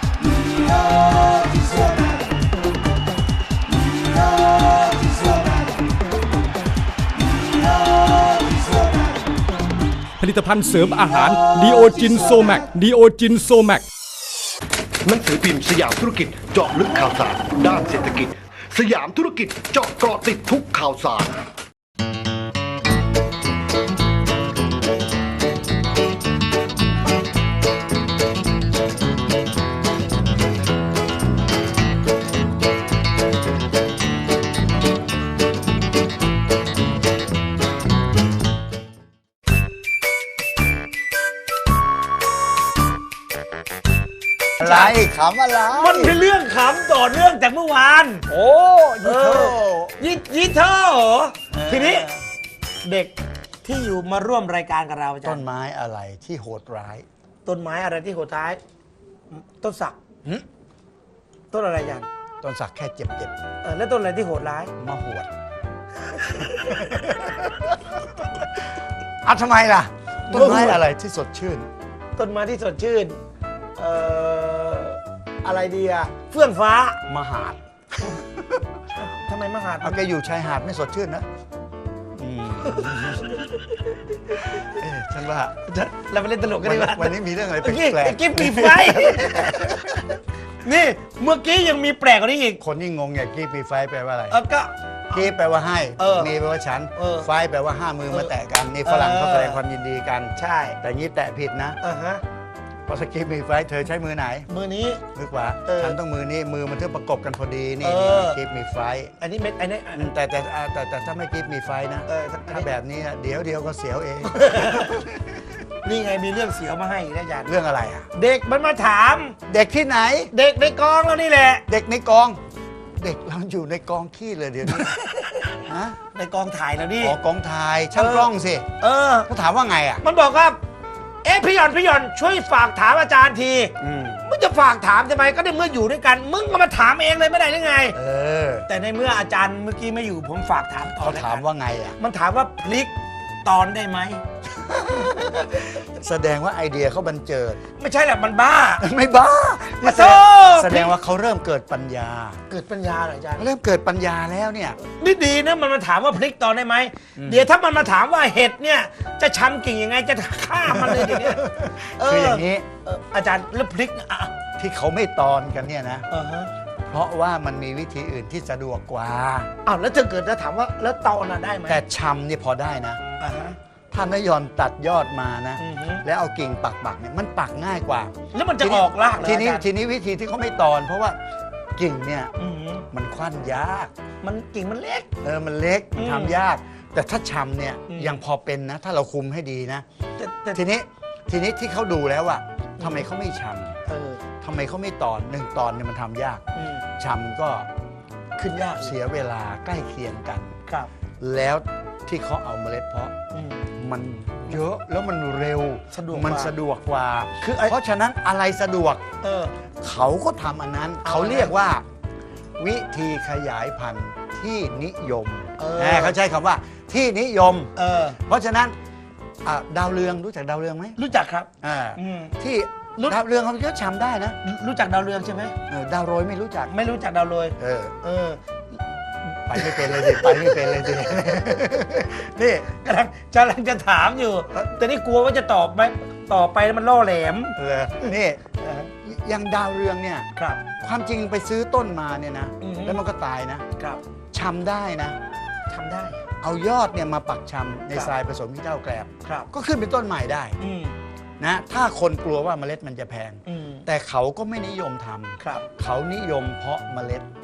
ผลิตภัณฑ์เสริมอาหารดีโอจินโซแมกดีโอจินโซแมกหนังสือพิมพ์สยามธุรกิจเจาะลึกข่าวสาร ด้านเศรษฐกิจ สยามธุรกิจเจาะเกาะติดทุกข่าวสาร อะไรขำอะไรมันเป็นเรื่องขำต่อเนื่องจากเมื่อวาน โอ้ยเออยิยิเธอเหรอทีนี้ เด็กที่อยู่มาร่วมรายการกับเราอาจาต้รนย์ไม้อะไรที่โหดร้าย ต้นไม้อะไรที่โหดท้าย ต้นสักหึ ต้นอะไรอาจารย์ต้นสักแค่เจ็บเออแล้วต้นอะไรที่โหดร้าย ๆมาหวดอะทำไมล่ะ ต้นไม้อะไรที่สดชื่น ต้นไม้ที่สดชื่นเอ่อ อะไรดีอะเฟื่องฟ้า มหาดทำไมมหาดเอาแกอยู่ชายหาดไม่สดชื่นนะอืมเอ๊ะฉันว่าเราไปเล่นตลกกันดีกว่าวันนี้มีเรื่องอะไรเมื่อกี้แปลไอ้กกิ๊บมีไฟ นี่เมื่อกี้ยังมีแปลกกว่านี้อีกๆคนยิ่งงงอย่างกีบมีไฟแปลว่าอะไรเออก็ กีบแปลว่าให้เออมีแปลว่าฉัน เออไฟแปลว่าห้ามือเออมาแตะกันนี่ฝรั่งเออ เขาแสดงความยินดีกัน ใช่แต่งี้แตะผิดนะ อ่าฮะ เพราะสกีมีไฟเธอใช้มือไหน มือนี้ มือขวาเออฉันต้องมือนี้มือมันถึงประกบกันพอดีนี่เอนี่อนี่กีบมีไฟอันนี้เม็ดอันนี้อืมแต่แต่แต่แต่แต่ถ้าไม่กีบมีไฟนะ เออถ้าแบบนี้นะเดี๋ยวเดียวก็เสียวเอง นี่ไงมีเรื่องเสียวมาให้อีกนะอาจารย์เรื่องอะไรอะ เด็กมันมาถาม เด็กที่ไหน เด็กในกองเรานี่แหละ เด็กในกอง เด็กเราอยู่ในกองขี้เลยเดี๋ยวนี้ ฮะในกองถ่ายเรานี่อ๋อกองถ่ายช่างเออกล้องสิเออ เขาถามว่าไงอะ มันบอกว่า เอ๊ะพี่หยอนพี่หยอนช่วยฝากถามอาจารย์ทีอืมมึงจะฝากถามทำไมก็ได้เมื่ออยู่ด้วยกัน มึงก็มาถามเองเลยไม่ได้หรือไง เออแต่ในเมื่ออาจารย์เมื่อกี้ไม่อยู่ผมฝากถามต่อเขาแล้วถามกันว่าไงอะ มันถามว่าพลิกตอนได้ไหม แสดงว่าไอเดียเขาบันเจิด ไม่ใช่แหละมันบ้า ไม่บ้ามาโทษแสดงว่าเขาเริ่มเกิดปัญญา เกิดปัญญาเหรออาจารย์เริ่มเกิดปัญญาแล้วเนี่ย นี่ดีนะมันมาถามว่าพลิกตอนได้ไหม เดี๋ยวถ้ามันมาถามว่าเห็ดเนี่ย จะชำกิ่งยังไงจะฆ่ามันเลยเดี๋ยวนี้คืออย่างนี้เอออาจารย์แล้วพลิกอะที่เขาไม่ตอนกันเนี่ยนะ เออฮะเพราะว่ามันมีวิธีอื่นที่สะดวกกว่า อ้าวแล้วจะเกิดจะถามว่าแล้วตอนน่ะได้ไหมแต่ชำนี่พอได้นะ อ่าฮะ ถ้านายอนตัดยอดมานะ อือฮึ แล้วเอากิ่งปักปักๆเนี่ยมันปักง่ายกว่า แล้วมันจะออกรากเหรอทีนี้อาจารย์ทีนี้วิธีที่เขาไม่ตอน เพราะว่ากิ่งเนี่ยอือฮึมันควันยาก มันกิ่งมันเล็ก เออมันเล็กอืมทำยาก แต่ถ้าชำเนี่ยอืม ยังพอเป็นนะ ถ้าเราคุมให้ดีนะ แต่แต่ทีนี้ทีนี้ที่เขาดูแล้วอะทำไมเขาไม่ชเออำทำไมเขาไม่ตอนหนึ่งตอนเนี่ยมันทำยากอืมชำก็ขึ้นยากเสียเวลาใกล้เคียงกัน ครับ แล้ว ที่เขาเอาเมล็ดเพาะอืมมันเยอะแล้วมันเร็วสะดวกมันกว่าสะดวกกว่าคือไอ้เพราะฉะนั้นอะไรสะดวกเออเขาก็ทำอันนั้นเอาเขาเรียกว่า วิธีขยายพันธุ์ที่นิยมเออแหมเขาใช้คำว่าที่นิยมเออเพราะฉะนั้นอะดาวเรืองรู้จักดาวเรืองไหมรู้จักครับอ่าอืมที่รู้ดาวเรืองเขาก็ชำได้นะ รู้จักดาวเรืองใช่ไหมเออดาวโรยไม่รู้จักไม่รู้จักดาวโรยเออเออ ไปไม่เป็นเลยสิไปไม่เป็นเลยสิ นี่กำลังกำลังจะถามอยู่ แต่นี่กลัวว่าจะตอบไหมตอบไปแล้วมันล่อแหลมเออนี่เอออยังดาวเรืองเนี่ยครับ ความจริงไปซื้อต้นมาเนี่ยนะอือฮึแล้วมันก็ตายนะครับชำได้นะทำได้ เอายอดเนี่ยมาปักชำในครับทรายผสมขี้เถ้าแกลบครับก็ขึ้นเป็นต้นใหม่ได้อืมนะถ้าคนกลัวว่าเมล็ดมันจะแพงอืมแต่เขาก็ไม่นิยมทำครับเขานิยมเพาะเมล็ด